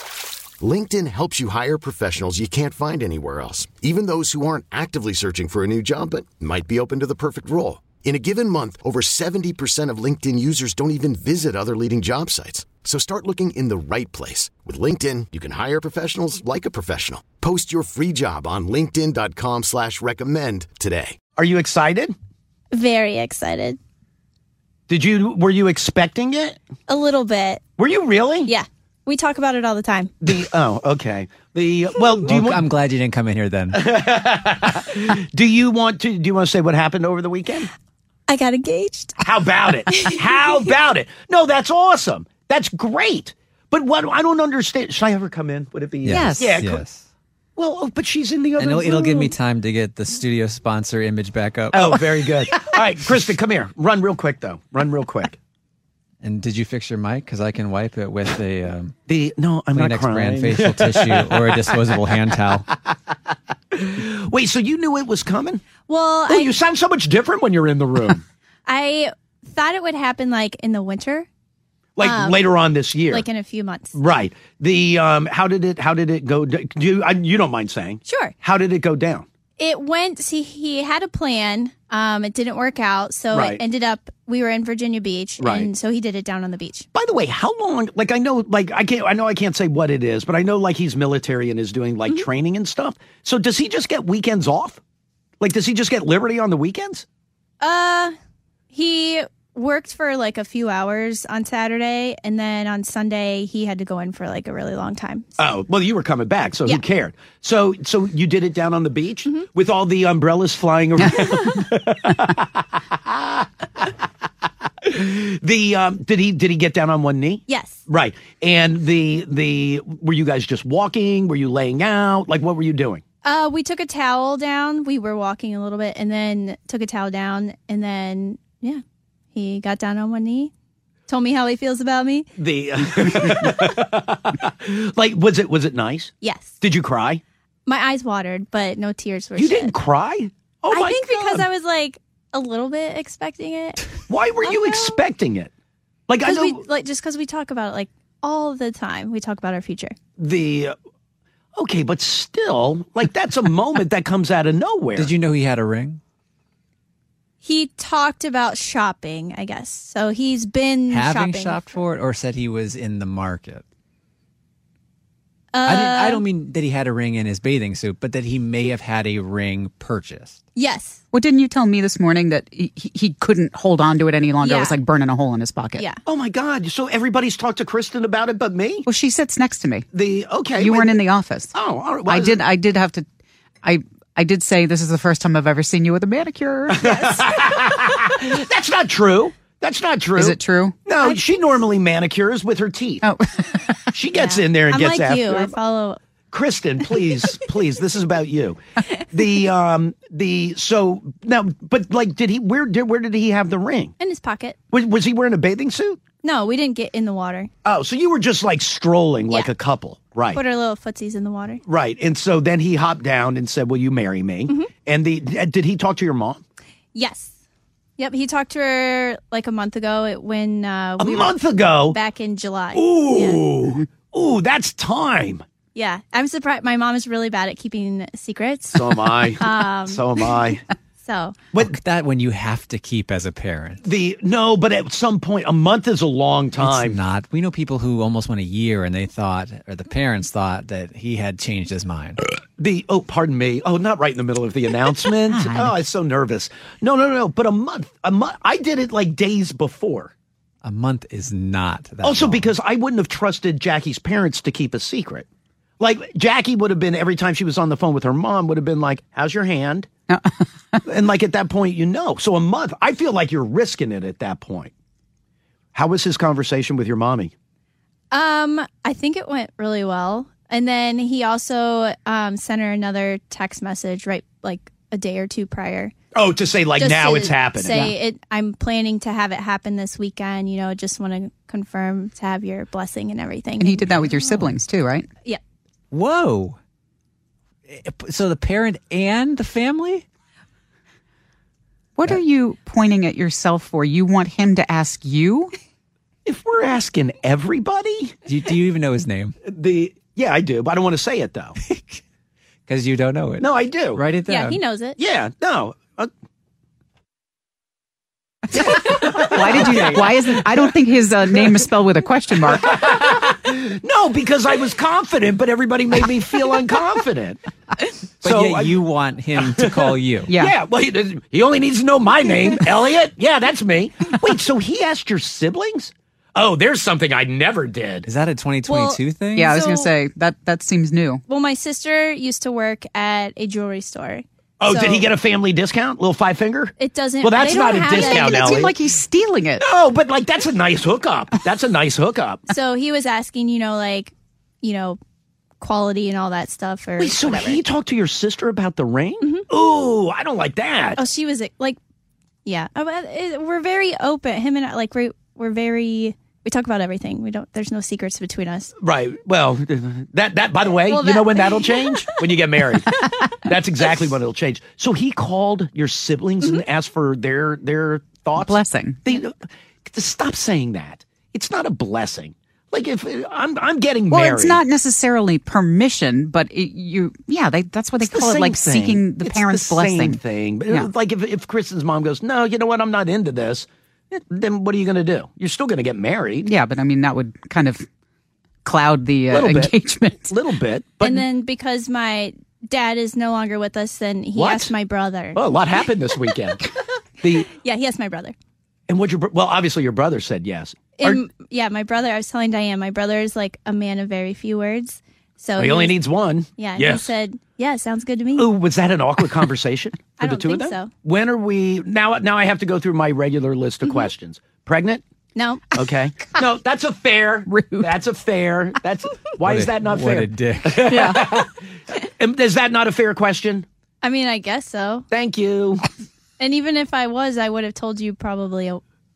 LinkedIn helps you hire professionals you can't find anywhere else, even those who aren't actively searching for a new job but might be open to the perfect role. In a given month, over 70% of LinkedIn users don't even visit other leading job sites. So start looking in the right place. With LinkedIn, you can hire professionals like a professional. Post your free job on linkedin.com slash recommend today. Are you excited? Very excited. Did you were you expecting it? A little bit. Were you really? Yeah. We talk about it all the time. The oh, okay. The well, do you Well, want, I'm glad you didn't come in here then. do you want to do you want to say what happened over the weekend? I got engaged. How about it? How about it? No, that's awesome. That's great. But what I don't understand. Should I have her come in? Would it be Yes. Yeah. co- Yes. Well, oh, but she's in the other. And it'll, it'll give me room. time to get the studio sponsor image back up. Oh, very good. All right, Kristen, come here. Run real quick though. Run real quick. And did you fix your mic? Because I can wipe it with a um, The no, I'm not Kleenex crying. brand facial tissue or a disposable hand towel. Wait, so you knew it was coming? Well, Oh, I, you sound so much different when you're in the room. I thought it would happen like in the winter, like later on this year. like in a few months. Right. The um, how did it how did it go? Do you I, you don't mind saying? Sure. How did it go down? It went, see, he had a plan. Um, it didn't work out. So Right. it ended up, we were in Virginia Beach. Right. And so he did it down on the beach. By the way, how long? Like I know, like I can't. I know I can't say what it is, but I know like he's military and is doing like training and stuff. So does he just get weekends off? Like does he just get liberty on the weekends? Uh, he worked for like a few hours on Saturday. And then on Sunday, he had to go in for like a really long time. Oh well, you were coming back, so Yeah. who cared? So so you did it down on the beach with all the umbrellas flying around. the um, did he did he get down on one knee? Yes. Right. And the the were you guys just walking? Were you laying out? Like what were you doing? Uh, we took a towel down. We were walking a little bit, and then took a towel down, and then yeah, he got down on one knee, told me how he feels about me. The Like was it was it nice? Yes, Did you cry? my eyes watered, but no tears were. You shed. didn't cry? Oh my I think God. because I was like a little bit expecting it, Why were you know. expecting it? Like I because know we like just because we talk about it like all the time. We talk about our future. the Okay, but still, like that's a moment that comes out of nowhere. Did you know he had a ring? He talked about shopping, I guess. So he's been Having shopping. Uh, shopped for it, or said he was in the market? I, didn't, I don't mean that he had a ring in his bathing suit, but that he may have had a ring purchased. Yes. Well, didn't you tell me this morning that he, he- he couldn't hold on to it any longer? Yeah. It was like burning a hole in his pocket. Yeah. Oh my god, so everybody's talked to Kristen about it but me? Well, she sits next to me. The okay. you wait- weren't in the office. Oh, all right. I Well, did. uh, I did have to. I I did say this is the first time I've ever seen you with a manicure. That's not true. That's not true. is it true? No, she normally manicures with her teeth. Oh, She gets in there and I'm gets like after you. I him. follow. Kristen, please, please, this is about you. The um the so now, but like, did he where did where did he have the ring? In his pocket. Was, was he wearing a bathing suit? No, we didn't get in the water. Oh, so you were just like strolling like Yeah. a couple, right? Put our little footsies in the water. right. And so then he hopped down and said, "Will you marry me?" Mm-hmm. And the did he talk to your mom? Yes. Yep. He talked to her like a month ago it- when uh, A we month were ago. back in July. Ooh, ooh, that's time. Yeah. I'm surprised. My mom is really bad at keeping secrets. So am I. Um, so am I. So But that one you have to keep as a parent. The no, but at some point, a month is a long It's time. not. We know people who almost went a year and they thought, or the parents thought, that he had changed his mind. The oh, pardon me. Oh, not right in the middle of the announcement. oh, I'm so nervous. No, no, no. But a month, a month. I did it like days before. A month is not that. Also, long. because I wouldn't have trusted Jackie's parents to keep a secret. Like Jackie would have been every time she was on the phone with her mom would have been like, "How's your hand?" Uh. and like at that point, you know. So a month, I feel like you're risking it at that point. How was his conversation with your mommy? Um, I think it went really well. And then he also um, sent her another text message right like a day or two prior. Oh, to say like Just now to it's happening. Say it. I'm planning to have it happen this weekend. You know, just want to confirm to have your blessing and everything. And he did that with your siblings too, right? Yeah. Whoa. So the parent and the family? What are you pointing at yourself for? You want him to ask you? if we're asking everybody, Do you, do you even know his name? the yeah, I do, but I don't want to say it though. Because you don't know it. No, I do. Write it down. Yeah, he knows it. Yeah. No. Uh, Why did you? Why isn't? I don't think his uh, name is spelled with a question mark. no, because I was confident, but everybody made me feel unconfident. But so yet I- you want him to call you. Yeah. well, he, he only needs to know my name, Elliot. Yeah, that's me. Wait, so he asked your siblings? Oh, there's something I never did. Is that a 2022 Well, thing? Yeah, I was gonna So- say that. That seems new. Well, my sister used to work at a jewelry store. Oh, So did he get a family discount? Little five finger? It doesn't. Well, that's they don't not a have that. discount, It Ellie. seemed like he's stealing it. Oh, but like that's a nice hookup. That's a nice hookup. So he was asking, you know, like, you know, quality and all that stuff. Or Wait, so whatever. Mm-hmm. he talked to your sister about the ring? Ooh, I don't like that. Oh, she was like, yeah. Oh, but it- We're very open. Him and I, like, we're, we're very, we talk about everything. We don't, there's no secrets between us. Right. Well, that that by the way, Well, you know that- when that'll change? when you get married. That's exactly when it'll change. So he called your siblings and asked for their their thoughts. Mm-hmm. Blessing. They, stop saying that. It's not a blessing. Like if I'm I'm getting Well, married. it's not necessarily permission, but it, you, yeah, they, that's what they It's the call it, same like thing. seeking the It's parents' the blessing. Same thing. But Yeah. Like if if Kristen's mom goes, "No, you know what? I'm not into this." eh, Then what are you going to do? You're still going to get married. Yeah, but I mean that would kind of cloud the uh, Little bit. engagement. A little bit, but and then because my dad is no longer with us, then he What? asked my brother. oh, a lot happened this weekend. the Yeah, he asked my brother. And what your bro- well, obviously your brother said yes. Or- And, yeah, my brother, I was telling Diane, my brother is like a man of very few words. So he only needs one. yeah, he Yes. said, yeah, sounds good to me. Ooh, was that an awkward conversation for I the don't two of them? think so. Mm-hmm. When are we now? Now I have to go through my regular list of questions. Pregnant? No, Okay. no, that's a fair. Rude. That's a fair. That's why What is a- that not what fair? a dick. Am- is that not a fair question? I mean, I guess so. Thank you. And even if I was, I would have told you probably. A,